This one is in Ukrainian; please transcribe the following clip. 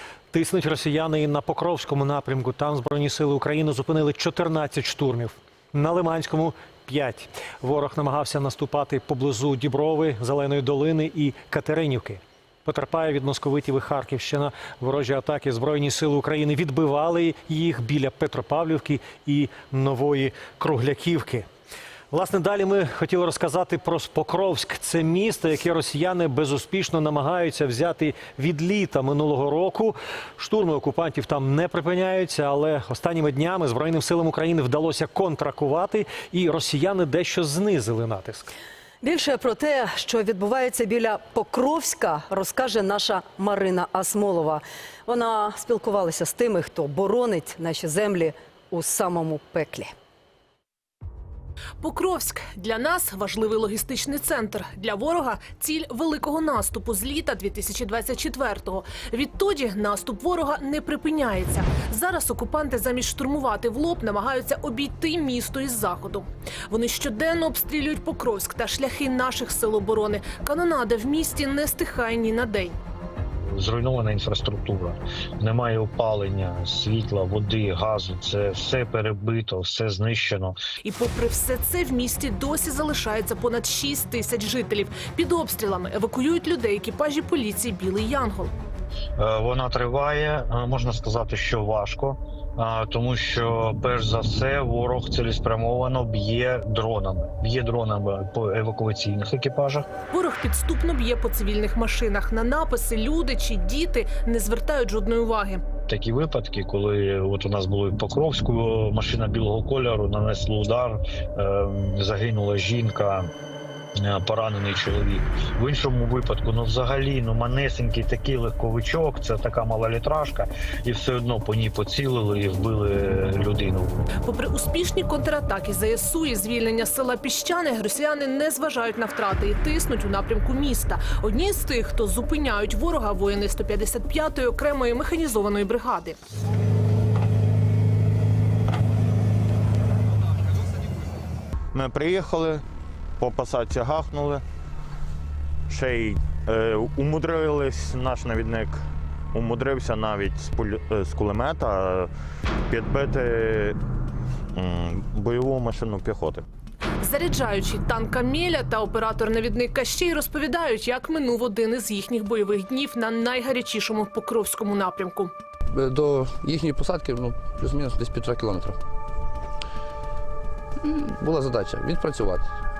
Тиснуть росіяни і на Покровському напрямку. Там Збройні сили України зупинили 14 штурмів. На Лиманському 5. Ворог намагався наступати поблизу Діброви, Зеленої долини і Катеринівки. Потерпає від московитів і Харківщина. Ворожі атаки Збройні сили України відбивали їх біля Петропавлівки і Нової Кругляківки. Власне, далі ми хотіли розказати про Покровськ. Це місто, яке росіяни безуспішно намагаються взяти від літа минулого року. Штурми окупантів там не припиняються, але останніми днями Збройним силам України вдалося контракувати, і росіяни дещо знизили натиск. Більше про те, що відбувається біля Покровська, розкаже наша Марина Асмолова. Вона спілкувалася з тими, хто боронить наші землі у самому пеклі. Покровськ для нас важливий логістичний центр. Для ворога ціль великого наступу з літа 2024-го. Відтоді наступ ворога не припиняється. Зараз окупанти замість штурмувати в лоб намагаються обійти місто із заходу. Вони щоденно обстрілюють Покровськ та шляхи наших сил оборони. Канонада в місті не стихає ні на день. Зруйнована інфраструктура, немає опалення, світла, води, газу. Це все перебито, все знищено. І попри все це в місті досі залишається понад 6 тисяч жителів. Під обстрілами евакуюють людей екіпажі поліції Білий Янгол. Е, Вона триває, е, можна сказати, що важко, е, тому що перш за все ворог цілеспрямовано б'є дронами, б'є дронами по евакуаційних екіпажах. Ворог підступно б'є по цивільних машинах. На написи люди чи діти не звертають жодної уваги. Такі випадки, коли от у нас було в Покровську машина білого кольору нанесла удар, е, загинула жінка. Е, Поранений чоловік в іншому випадку, ну взагалі, ну манесенький такий легковичок, це така мала літражка, і все одно по ній поцілили і вбили людину. Попри успішні контратаки ЗСУ і звільнення села Піщани, росіяни не зважають на втрати і тиснуть у напрямку міста. Одні з тих, хто зупиняють ворога, воїни 155-ї окремої механізованої бригади. Ми приїхали, по посадці гахнули. Ще й е, умудрились, наш навідник умудрився навіть з, пуль, е, з кулемета е, підбити бойову машину піхоти. Заряджаючи танк Камеля та оператор-навідник Кащей розповідають, як минув один із їхніх бойових днів на найгарячішому покровському напрямку. Е, До їхньої посадки ну, плюс-мінус десь півтора кілометра. Була задача відпрацювати.